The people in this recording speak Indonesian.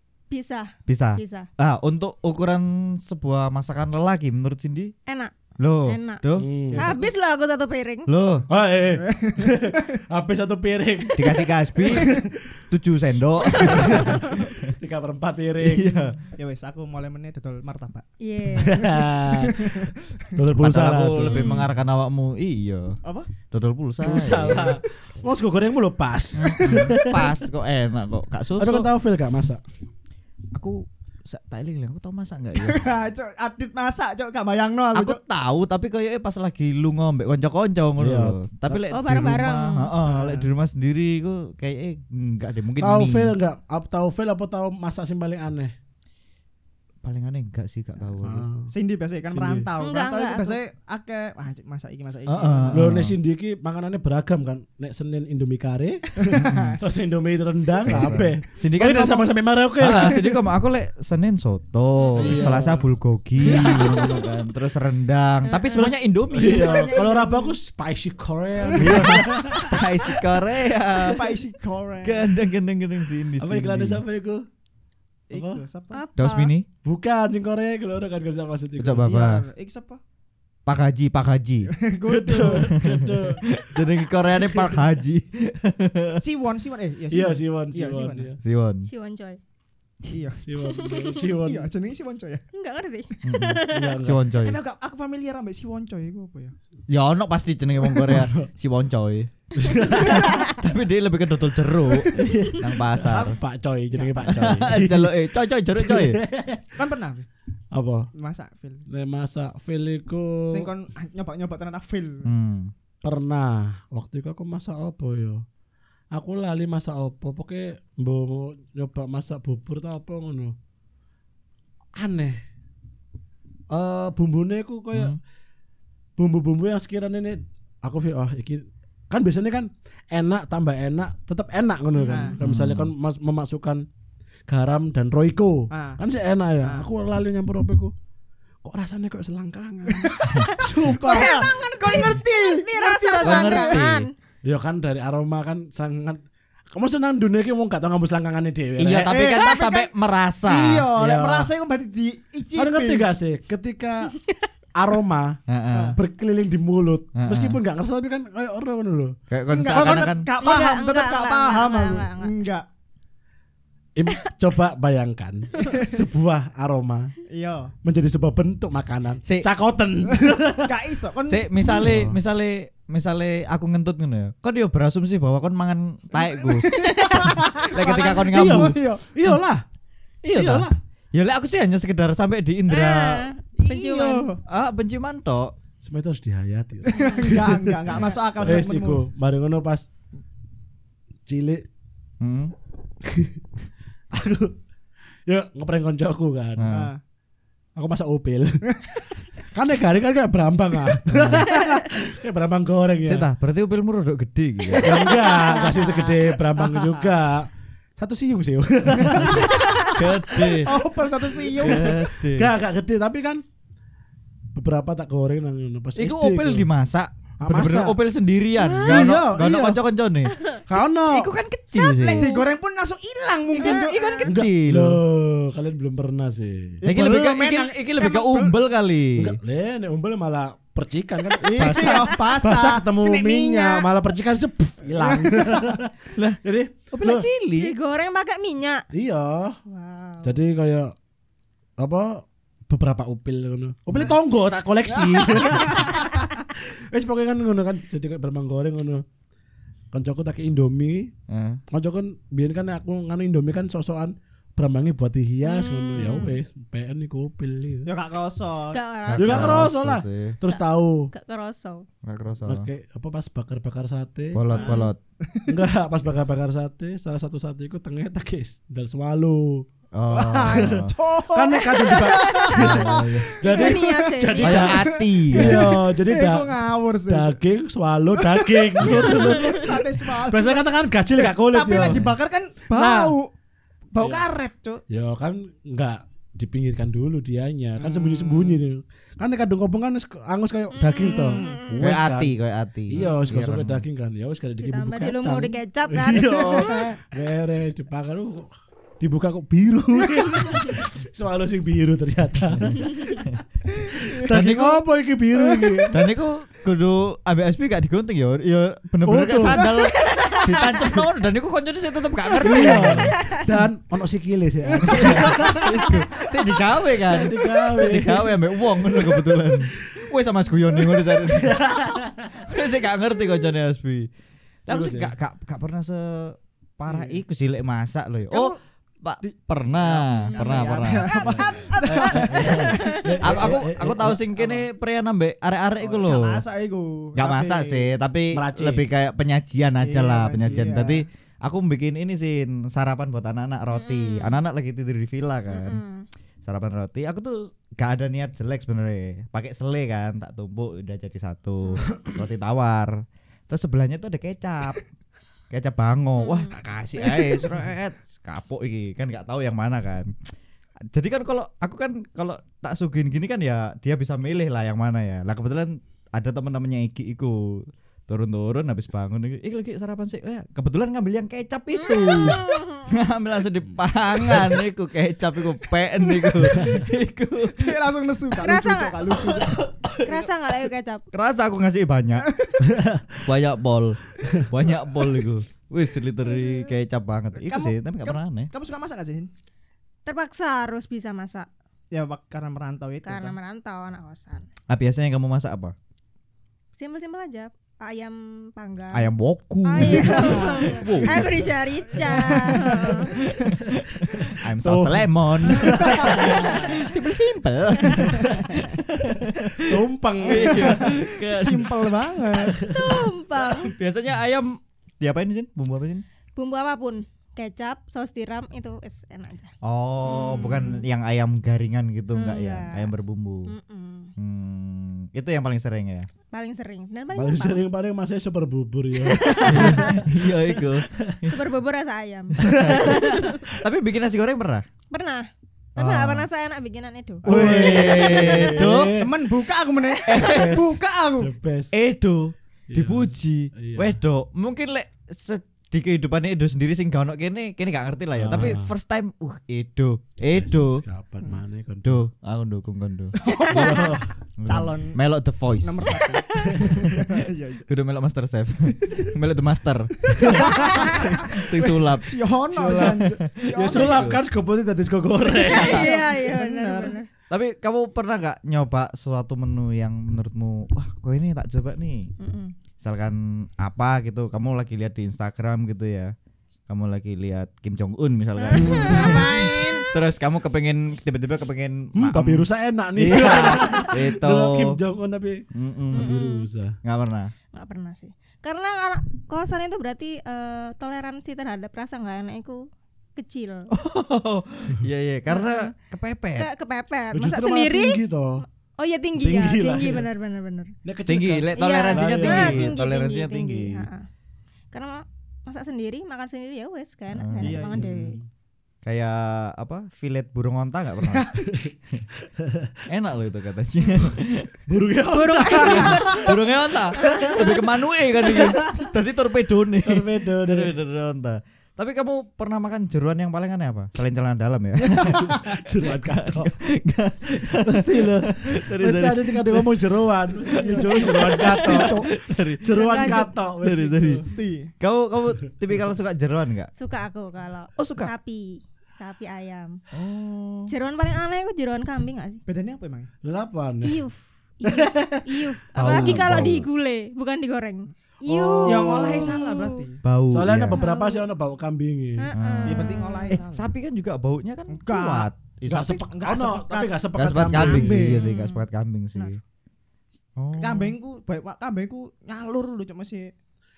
Bisa, Bisa. bisa. Ah, untuk ukuran sebuah masakan lelaki menurut Cindy? Enak. Loh. Enak. Duh. Hmm. Habis loh aku satu piring. Loh, Ah, eh, eh. habis satu piring dikasih kasbi 7 sendok. tiga perempat piring Iya. Ya wes aku mulai meneh dodol martabak. Iya. Dodol pulsa Padahal lah aku tuh. lebih mengarahkan awakmu. Iya. Apa? Dodol Hmm. pulsa. pulsa lah mau sego gorengmu lo pas Pas kok enak Nah, kok. Kak Susu. Aduh kan tahu feel gak masak aku sa- tak eling aku tau masak enggak ya? Ah, Cuk, adit masak, Cuk. Gak bayangno aku, aku Cuk. tahu tapi kayaknya pas lagi lu ngombe konco-konco ngono Iya. lho. Tapi lek Oh, di bareng-bareng. rumah, heeh, lek di rumah sendiri ku kayaknya enggak deh mungkin tahu mie. feel gak Ap- tahu feel apa tahu masak sing paling aneh Paling aneh enggak sih gak tahu. aku. Cindy biasanya kan Cindy. merantau. Enggak, Merantau enggak, itu aku- biasanya akeh wah Cuk, masak iki masak iki. Heeh. Loh nek Cindy iki makanannya beragam kan. Nek Senin Indomie kare, terus Indomie rendang kabeh. Sini kan Kan udah ngomong- sama-sama Maroko ya. Ah, sini kok aku lek Senin soto, Selasa bulgogi, ngono kan. terus rendang. Tapi sebenarnya Indomie. Iya, kalau Rabu aku spicy Korean. Iya, Spicy Korea. Spicy goreng. Gendeng-gendeng-gendeng sini. Apa sini. iklannya sampai aku? Iku sapa? Apa? Daos mini, Bukan yang Korea kalau orang kan gak sama maksud itu. coba apa? Iya, Iku sapa? Pak Haji, Pak Haji. Gede, gede. Jeneng Koreane Pak Haji. Siwon, Siwon eh iya Iya Siwon. Iya, Siwon, Siwon. Siwon. iya. Siwon. Siwon coy. Iya. Siwon, Siwon. Iya, jenenge Siwon coy ya. Oh, Enggak ngerti. Siwon coy. Tapi aku gak- aku familiar ambek Siwon coy iku apa ya? Ya ono pasti jenenge wong Korea si Woncoy. Tapi dia lebih ke dodol jeruk nang pasar. Pak Coy, jenenge Pak Coy. Iya. Jeluk eh coy coy jeruk coy. Kan pernah Fil? Apa? masak Phil. Nek masak filiku Sing kon ah, nyoba-nyoba tenan ah, Phil. Hmm. pernah waktu itu aku masak apa yo aku lali masak apa pokoknya mau nyoba masak bubur tau apa ngono aneh eh bumbunya aku Hmm. kayak bumbu-bumbu yang sekiranya ini aku feel oh iki kan biasanya kan enak tambah enak tetap enak ngono Hmm. kan Kayak misalnya kan mas- memasukkan garam dan roiko Ah. kan sih enak ya aku lali nyampur apa aku kok rasanya kok selangkangan sumpah ya? Kau ngerti. Ngerti rasa selangkangan. Ya kan dari aroma kan sangat kamu senang dunia ini wong gak tau ngambus langkangane dhewe. Iya Rek. tapi eh, kan tapi tak sampai merasa. Iya, lek Iya. merasa iku berarti diicipi. Kan ngerti gak sih ketika aroma Heeh. Nah. berkeliling di mulut meskipun gak ngerasa tapi kan kayak orang ngono lho. Kayak kon Enggak, kan seakan-akan gak paham, Enggak, tetep gak enggak, enggak, paham enggak, aku. enggak, enggak. Enggak. Im, coba bayangkan sebuah aroma Iya. menjadi sebuah bentuk makanan. Si- Cakoten. Gak iso kon Sik Iya. misale misale misale aku ngentut ngono ya. Kon yo berasumsi bahwa kon mangan taekku. Lek ketika kon Iya, ngambu. iya. Iyalah. Iyalah. Ya lek aku sih hanya sekedar sampai di Eh, indra. Penciuman. Iya. Ah penciuman tok. Semua itu harus dihayati. Enggak, enggak, enggak masuk akal Eh, Wes statementmu. iku, mari ngono pas cilik Hmm. aku ya ngeprank koncoku kan. Ah. aku masak opel kan nek garing kan kayak berambang ah kayak berambang goreng ya Sik ta, berarti upilmu rodok gede gitu. ya enggak kasih segede berambang juga satu siung sih Gede. Oh, per satu siung. Gede. enggak enggak gede tapi kan beberapa tak goreng nang ngono pas Iku SD opel ku. dimasak. Gak bener-bener masak. opel sendirian Ah, gak ono iya, gak ono iya. kanca-kancane Kau no. Iku kan Kecil kecil Iya sih. Lek digoreng pun langsung hilang mungkin Ikan- Cok. ikan kecil Loh, kalian belum pernah sih. Iki lebih ke belum, iki, enak. iki lebih ke Emang belum. umbel kali. Enggak, le, nek umbel malah percikan kan Iya, basah, basah. basah ketemu Kena minyak, minyak. malah percikan sep hilang. lah, jadi Opel lo- cili. Digoreng pakai minyak. iya. Wow. Jadi kayak apa beberapa upil ngono. Upil tonggo tak koleksi. Wes pokoknya kan ngono kan jadi kayak bermang goreng ngono. Kancaku tak kei Indomie, Heeh. Ojo kan biyen kan aku nganu Indomie kan sosokan brambangnya buat dihias ngono ya wis PN iku upil. Ya gak kosong. Gak Ya kerasa. gak kerasa lah. sih. Terus tahu Gak kerasa. Enggak kerasa. Oke, apa pas bakar-bakar sate? Bolot-bolot. Enggak, pas bakar-bakar sate, salah satu sate iku tengahnya tak guys, dan semalu. Oh. Cok. Kan kadang dibak- jadi Ini niat sih. jadi Kayak ati. ya. Iya, jadi Eh, da- kok ngawur sih. daging swallow daging. Gitu loh. Sate semalam. Biasanya kan kan gajil gak kulit Tapi ya. lek dibakar kan Nah. bau. Bau Iya. karet, Cok. Ya kan enggak dipinggirkan dulu dianya kan sembunyi-sembunyi tuh. kan nek kadung kobong kan wis angus kayak Hmm. daging toh Kayak Wes kan. ati, kayak ati. iya wis Iya, gosok kan. daging kan ya wis kali dikirim Ditambah bubuk dilumuri kacang. kecap kan. iya beres dibakar uh, dibuka kok biru swallow sing biru ternyata Dan daging iku- apa iki biru iki Dan iku kudu ambek SP gak digunting ya. Ya bener-bener kayak Utuh. sandal ditancep dan iku koncone sih tetep gak ngerti. Iya. dan ono sikile sih Sik digawe kan. Digawe. Sik digawe ambek wong ngono kebetulan. Wes sama Mas Guyon ngono jare. Wes sik gak ngerti koncone Asbi. Lah aku sih gak gak gak pernah se parah iku sih lek masak lho ya. Oh, Pak pernah, pernah, pernah. Aku aku aku tahu sing kene prean ambek arek-arek iku lho. Gak masak iku. Gak Tapi- masak sih, tapi Meraci. lebih kayak penyajian aja Iya, lah, penyajian. penyajian. Tadi aku bikin ini sih sarapan buat anak-anak roti. Anak-anak lagi tidur di villa kan. Sarapan roti. Aku tuh gak ada niat jelek sebenarnya. Pakai sele kan, tak tumpuk udah jadi satu roti tawar. Terus sebelahnya tuh ada kecap. Kecap bango. Wah, tak kasih ae seret. Kapok iki, kan gak tahu yang mana kan. Jadi kan kalau aku kan kalau tak suguhin gini kan ya dia bisa milih lah yang mana ya. Lah kebetulan ada teman-temannya Iki iku turun-turun habis bangun iki "Iki lagi sarapan sih. Eh, kebetulan ngambil yang kecap itu. ngambil langsung dipangan iku kecap iku pen iku. iku. Dia langsung nesu Kak Kerasa lucu, Cok, nggak? Kak lucu. Eh? Cok. Kerasa gak lah kecap? Kerasa aku ngasih banyak. banyak bol. Banyak bol iku. Wis literally kecap banget. Iku Kamu- sih tapi gak kamu- pernah aneh. Kamu suka masak gak sih? Hin? Terpaksa harus bisa masak Ya bak- karena merantau itu. kan. karena merantau anak kosan. Ah, biasanya kamu masak apa? Simpel-simpel aja. Ayam panggang. Ayam woku. Ayam. Wow. Ayam rica-rica. I'm sauce lemon. Oh. simple simple. tumpeng Iya. Simple banget. Tumpeng. Biasanya ayam diapain sih? Bumbu apa sih? Bumbu apapun. Kecap, saus tiram itu is enak aja. Oh, bukan yang ayam garingan gitu enggak ya? Enggak. Ayam berbumbu. Mm-mm. Hmm, itu yang paling sering ya. Paling sering dan paling, gampang. paling sering paling masih super bubur ya Iya itu. Super bubur rasa ayam. Tapi bikin nasi goreng pernah? Pernah. Ah. Tapi Oh, gak pernah saya enak bikinan Edo. Wih, Edo, Temen buka aku meneh. Eh. Buka aku. the best Edo Iya. dipuji. Iya. Wedok, mungkin lek se- di kehidupannya Edo sendiri sing gak ono kene, kene gak ngerti lah ya. Tapi first time uh Edo, Edo. Ah. Yes, Kapan mana kon Do, aku dukung kan do. Calon. Melok The Voice. Nomor satu. Iya, iya. Udah melok Master Chef. melok The Master. Sing sulap. Si Ya, Ono San. Si Ya Ono. sulap kan skopotnya tadi sego goreng. Iya iya benar. Tapi kamu pernah gak nyoba suatu menu yang menurutmu wah kok ini tak coba nih. Misalkan apa gitu, kamu lagi lihat di Instagram gitu ya. Kamu lagi lihat Kim Jong Un misalkan. Terus kamu kepengen tiba-tiba kepengen Hmm, maem. babi rusa enak nih. Iya. itu. Delok Kim Jong Un tapi Mm-mm. babi rusa. Nggak pernah. Gak pernah sih. Karena anak kosan itu berarti eh, toleransi terhadap rasa nggak enak itu kecil. Iya iya, karena kepepet. Ke kepepet. Lu Masa justru malah sendiri? Tinggi toh. Oh ya tinggi, Tinggi ya, lah, tinggi iya. benar benar benar. Lek kecil tinggi, kan. lek Eh, toleransinya Iya, tinggi, Ah, tinggi, toleransinya tinggi. Ah. ha-ha. Karena masak sendiri, makan sendiri ya wes kan. enak iya, mangan dewe. kayak apa filet burung onta nggak pernah enak loh itu katanya burungnya burung burungnya onta lebih ke manue kan ini jadi torpedo nih torpedo dari torpedo onta tapi kamu pernah makan jeruan yang paling aneh apa selain celana dalam ya jeruan katok Nggak. pasti loh Sorry, pasti sorry. ada tingkat dia ngomong jeruan Mesti jeruan jeruan katok jeruan gitu. Lanjut. katok Sorry, sorry. Pasti. kamu kamu tipikal suka jeruan nggak Suka aku kalau Oh, suka? sapi, sapi ayam. oh Jeroan paling aneh aku jeroan kambing gak sih? Bedanya apa emang? Lha apa aneh? Iuf. Iuf. Iuf. Apalagi Bau, kalau bau. digule, bukan digoreng. Oh. Iuf. Yang ngolahnya Ya, eh, salah berarti. bau soalnya iya. ada beberapa sih ono bau kambing ya Ya penting ngolahnya eh salah. sapi kan juga baunya kan Nggak. kuat Eh, Gak sapi- sepek, nggak ono, sepekat. tapi gak sepek Gak sepakat kambing, sih, iya sih, gak Hmm. sepakat kambing sih. Benar. Oh. Kambingku baik Pak, kambingku nyalur lho cuma sih.